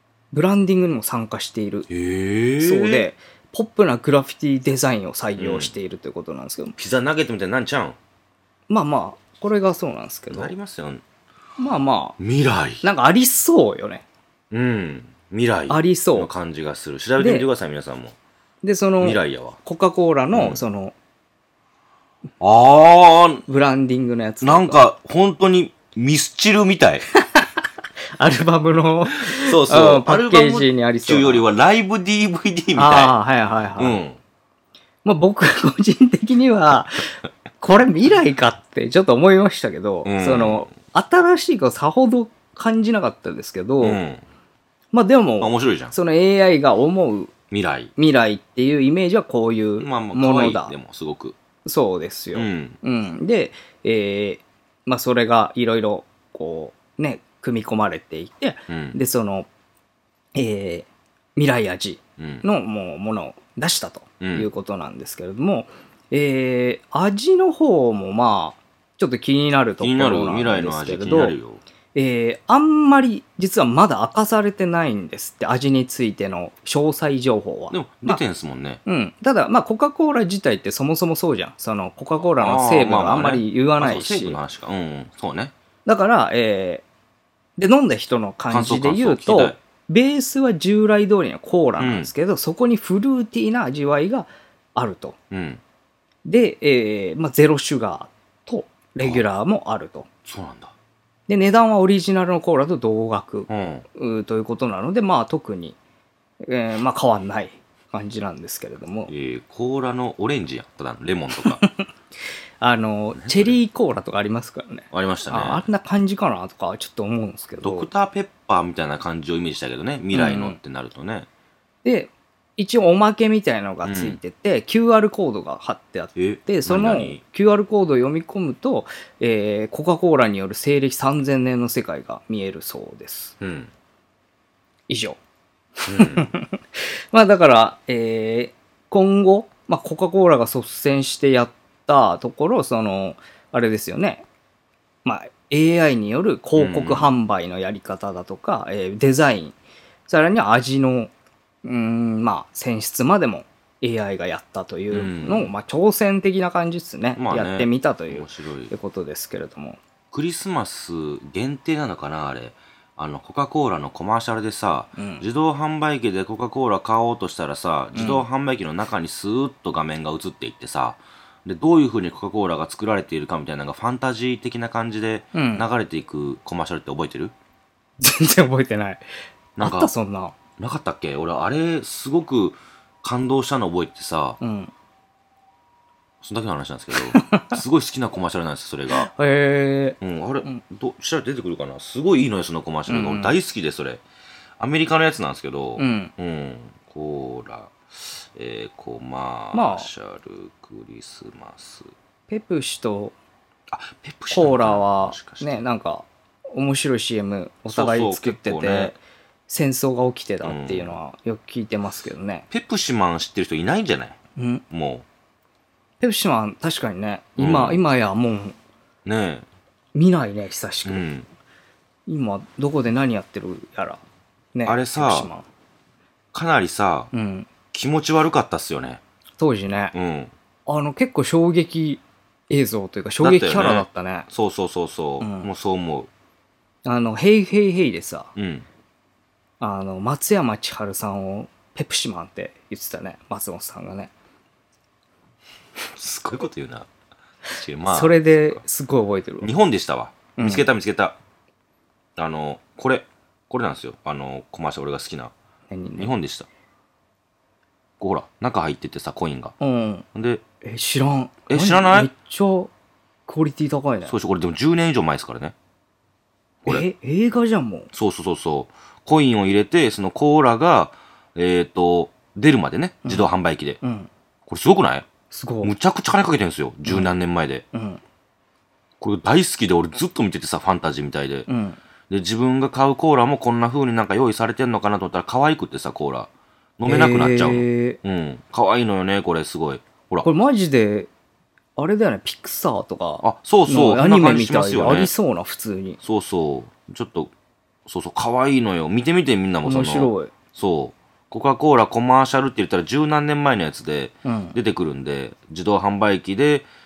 ブランディングにも参加しているへえ。そう。で、ポップなグラフィティデザインを採用しているということなんですけど、ピザ投げてみたいになんちゃうんまあまあこれがそうなんですけどなりますよ。まあまあ未来。なんかありそうよねうん。未来。ありそのう感じがする。調べてみてください、皆さんも。でその未来やわ。コカ・コーラうのんそのあー、ブランディングのやつとなんか、本当に、ミスチルみたい。アルバムの そうう。そうんパッケージにありそうアルバムっていうなよりは、ライブ DVD みたい。ああはいはいはい、うん。まあ僕個人的に は、これ未来かってちょっと思いましたけど、うんその、新しいことさほど感じなかったですけど、うん。まあでまあも、面白いじゃん。その AI が思う未来。未来っていうイメージはこういうまあまもあ、可愛のいだ。でも、すごく。そうですよ。ううん。ん。で、えーまあそれがいろいろ、こう、ね、組み込まれていて、うん。で、その、えー未来味うん。のもうものを出したとうんいうことなんですけれども、えー味の方もまあちょっと気になると気こになるろ未な来んでのすけ味れ気にどな、るよ。えーあんまり実はまだ明かされてないんですって味についての詳細情報は。でも出てんすもんね。うん、ただ、まあ、コカ・コーラ自体ってそもそもそうじゃん。そのコカ・コーラあのー成分まあまがああんまり言わないあそう成し分の、話か。うんうん。そうね。だから、えーで飲んだ人の感じで言う感想感想聞ときたいベースは従来通りのコーラなんですけど、そこにフルーティーな味わいがあるとうん。で、えーまあ、ゼロシュガーとレギュラーもあると。そうなんだ。で、値段はオリジナルのコーラと同額うん。うーということなので、まあ特に、えーまあ変わんない感じなんですけれどもえ、ー、コーラのオレンジやん。ただのレモン とか。あの、チェリーコーラとかありますからね。ありましたね。ああんな感じかなとかちょっと思うんですけドクど。ターペッパーみたいな感じをイメージしたけどね。未来のってなるとね。で、一応おまけみたいなのがついてて、QR コードが貼ってあって、えでその何 QR コードを読み込むと、えーコカ・コーラによる西暦3000年の世界が見えるそうです。々うん。以上。うん。まあだから、えー今後、まあ、コカ・コーラが率先してやったところ、その、あれですよね。まあ、AI による広告販売のやり方だとか、えーデザイン、さらには味の、うーん、まあ、選出までも AI がやったというのを、うんまあ、挑戦的な感じですね。まあねやってみたという面白いという。ことですけれども。クリスマス限定なのかなあれ。あの、コカ・コーラのコマーシャルでさ、うん自動販売機でコカ・コーラ買おうとしたらさ、自動販売機の中にスーッと画面が映っていってさ、で、どういう風にコカ・コーラが作られているかみたいなのがファンタジー的な感じでうん流れていくコマーシャルって覚えてる全然覚えてない。なんあかった、そんな。なかったっけ俺、あれ、すごく感動したの覚えてさ、うん。そんだけの話なんですけど、すごい好きなコマーシャルなんですよ、それが。えうん、あれ、んど調べて出てくるかなすごいいいのよ、そのコマーシャルが。うん俺大好きで、それ。アメリカのやつなんですけー、ど、うん。うんコーラ、えー、コマまーあシャル、クリスマス。ペプシとあ、ペプシなのコーかなラはもしかしてねなんか面白い CM お互い作ってそうそう結構ねて戦争が起きてたっていうのはよく聞いてますけどね。ペプシマン知ってる人いないんじゃないうん。もペプシマン確かにね、今、うん今やもうう。ね見ないね、久しえ。く。うん。今、どこで何やってるやら。ね。あれさペプシマかなりさ、ンうん。気持ち悪かったっすよね。当時ね、うん。あの、結構衝撃映像というか、衝撃キャラだったね。そうそうそうそう。うんもうそう思あの、ヘイヘイヘイでさ、う。うん。あの、松山千春さんをペプシマンって言ってたね、松本さんがね。すごいこと言うな。違うまあ、それですごい覚えて日る本でしたわ。うん見つけた見つけた。あの、これ、これなんですよ。あの、コマーシャル俺が好きな。何日本でした。こうほら、中入っててさ、コインが。うん。で、え、知らん。え何知らないめっちゃクオリティ高いね。そうでしょ、これでも10年以上前ですからね。これ。え、映画じゃん、もう。そうそうそうそう。コインを入れて、そのコーラが、えっ、と、出るまでね、自動販売機で。うん。これすごくないすごむい。ちゃくちゃ金かけてるんですよ。十何年前で。うん。これ大好きで、俺ずっと見ててさ、ファンタジーみたいで。うん。で、自分が買うコーラもこんな風になんか用意されてんのかなと思ったら可愛くってさ、コーラ。飲めなくなっちゃうの。えーうん。可愛いのよね、これ、すごい。ほらこ。れマジで、あれだよね、ピクサーとあか、、そうそう。のアニメみそんな感じしたまいすでよあねり。そうな、普通に。そうそう。ちょっと、そうそう、可愛いのよ。見てみて、みんなもその。面白い。そう。コカ・コーラコマーシャルって言ったら十何年前のやつでうん。出てくるんで、自動販売機で